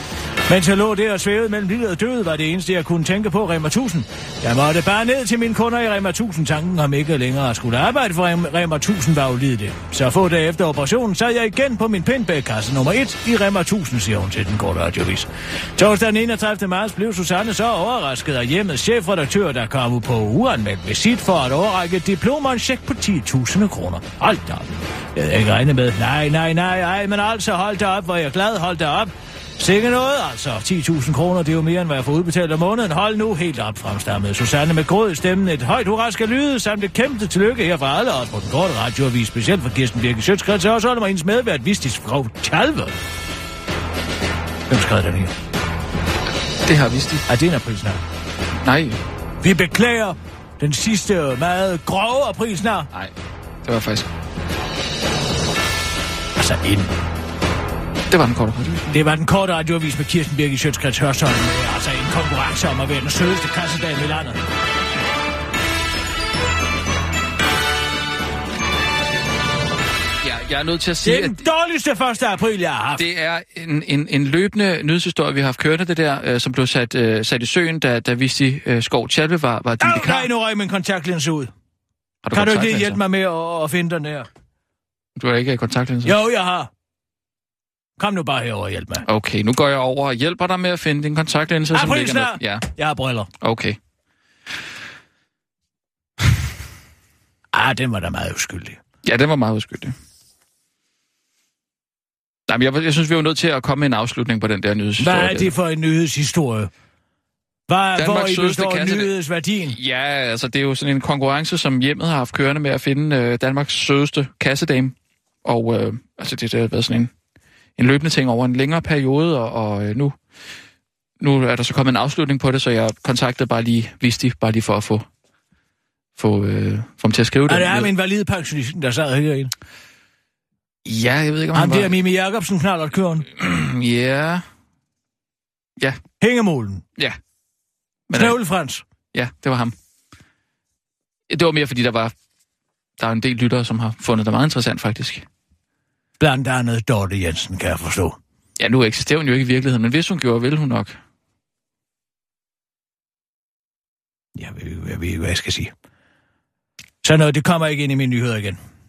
Mens jeg lå der og svævede mellem livet og død, var det eneste, jeg kunne tænke på Rema 1000. Jeg måtte bare ned til mine kunder i Rema 1000. Tanken om ikke længere at skulle arbejde for Rem- Rema 1000 var ulidelig. Så få dage efter operationen sad jeg igen på min pindbækkasse nummer 1 i Rema 1000, siger hun til den korte radiovis. Torsdag den 31. marts blev Susanne så overrasket af hjemmets chefredaktør, der kom på uanmeldt visit for at overrække et diplom og en check på 10.000 kroner. Hold da op. Det havde jeg ikke regnet med. Nej, nej, nej, nej, men altså hold da op, hvor er jeg glad, hold da op. Sikke noget, altså. 10.000 kroner, det er jo mere, end hvad jeg får udbetalt om måneden. Hold nu helt op, fremstammede Susanne med gråd i stemmen. Et højt hurra skal lyde, samt et kæmpe tillykke her fra alle os på den korte radioavis, specielt for Kirsten Birke Sjøtskrets, og også holder mig hendes medvært, Vistis Frov Tjalve. Hvem skrev den her? Det har Visti. Er det en aprilsnar? Nej. Vi beklager den sidste meget grove aprilsnar. Nej, det var faktisk... Altså en det var den korte radioavis. Det var den korte radioavis med Kirsten Birgit Sjøtskrets Hørsholm. Altså en konkurrence om at være den sødeste kassedame i landet. Jeg, jeg er nødt til at Det sige, er at den dårligste 1. april, jeg har haft. det er en, en, en løbende nyhedshistorie, vi har haft kørende det der, øh, som blev sat, øh, sat i søen, da, da Visti øh, Skov Tjalve var, var din Au, vikar. nej, nu røg min kontaktlinse ud. Har Kan du ikke lige kontaktlinser? hjælpe mig med at, at finde den her? Du har ikke kontaktlinser? Jo, jeg har. Kom nu bare herover og hjælp mig. Okay, nu går jeg over og hjælper dig med at finde din Ah, kontaktlinse, som ligger Aprilsnar! med... Ja, Jeg har briller. okay. Ah, den var da meget uskyldig. Ja, den var meget udskyldig. Nej, men jeg, jeg synes, vi er jo nødt til at komme med en afslutning på den der nyhedshistorie. Hvad er det for en nyhedshistorie? Hvad, hvor Danmarks I sødeste består kassedame. nyhedsværdien? Ja, altså det er jo sådan en konkurrence, som hjemmet har haft kørende med at finde øh, Danmarks sødeste kassedame. Og øh, altså det, det har været sådan en, en løbende ting over en længere periode, og, og øh, nu, nu er der så kommet en afslutning på det, så jeg kontaktede bare lige Visti, bare lige for at få, få, øh, få dem til at skrive Er det ned. ham, en valid pensionist, der sad herinde? Ja, jeg ved ikke, om Ham han der var... Mimi Jacobsen knallert køren. Ja. Ja, Hængemolen. ja. Men, øh, Snøvlefrans. ja, det var ham. Det var mere, fordi der var... Der er en del lyttere, som har fundet det meget interessant, faktisk. Blandt andet Dorte Jensen, kan jeg forstå. Ja, nu eksisterer hun jo ikke i virkeligheden, men hvis hun gjorde, ville hun nok. Jeg ved, jeg ved ikke, hvad jeg skal sige. Så noget, det kommer ikke ind i mine nyheder igen.